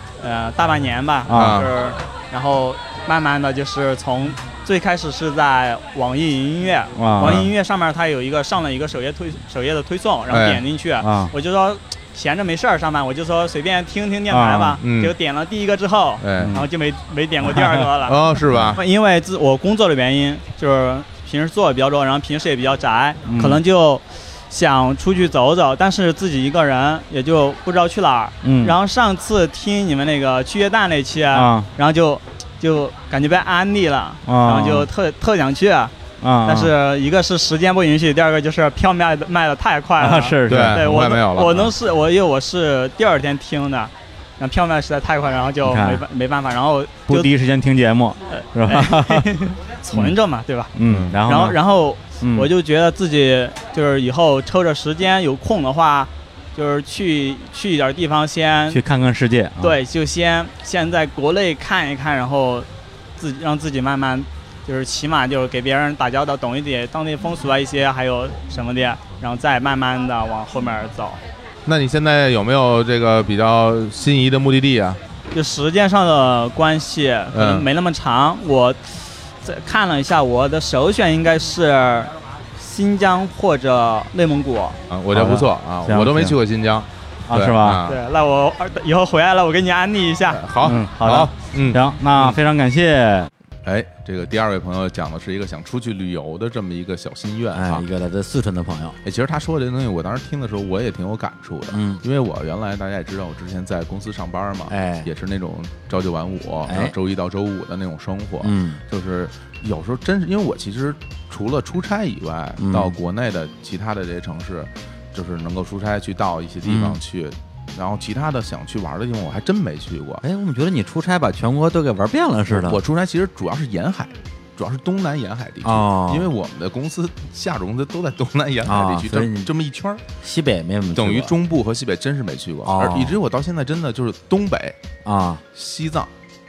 呃大半年吧，啊就是然后慢慢的就是从最开始是在网易云音乐，啊网易音乐上面它有一个上了一个首页推首页的推送，然后哎点进去，啊我就说闲着没事儿上班，我就说随便听听电台吧啊，嗯结果点了第一个之后，哎然后就没没点过第二个了。哦是吧？因为自我工作的原因，就是平时做的比较多，然后平时也比较宅，嗯可能就想出去走走，但是自己一个人也就不知道去哪儿。嗯然后上次听你们那个去约旦那期，啊然后就就感觉被安利了，啊然后就特特想去，啊，但是一个是时间不允许，第二个就是票卖的卖的太快了。啊是对是 对很快我没有了啊我能是我因为我是第二天听的，然后票卖得实在太快，然后就你看没办没办法，然后不就第一时间听节目是吧？存着嘛，对吧？ 嗯，然后嗯然后，后然后我就就觉得自己就是以后抽着时间有空的话，就是去去一点地方先去看看世界，啊，对，就先先在国内看一看，然后自己让自己慢慢就是起码就是给别人打交道，懂一点当地风俗啊一些，还有什么的，然后再慢慢的往后面走。那你现在有没有这个比较心仪的目的地啊？就时间上的关系可能没那么长，我在看了一下，我的首选应该是新疆或者内蒙古。啊，我觉得不错啊，行我都没行去过新疆啊对是吧？啊对，那我以后回来了，我给你安利一下。好嗯，好的好，嗯，行，那非常感谢，哎，这个第二位朋友讲的是一个想出去旅游的这么一个小心愿哎啊，一。个来自四川的朋友，哎，其实他说的这东西，我当时听的时候我也挺有感触的，嗯因为我原来大家也知道，我之前在公司上班嘛，哎也是那种朝九晚五，哎然后周一到周五的那种生活，嗯就是有时候真是因为我其实除了出差以外，嗯到国内的其他的这些城市，就是能够出差去到一些地方嗯去，然后其他的想去玩的地方我还真没去过。哎，我们觉得你出差把全国都给玩遍了似的。我出差其实主要是沿海，主要是东南沿海地区，哦因为我们的公司下属公司都在东南沿海地区，哦所以这你么这么一圈儿，西北没怎么去过等于中部和西北真是没去过，哦而以至于我到现在真的就是东北、啊西藏、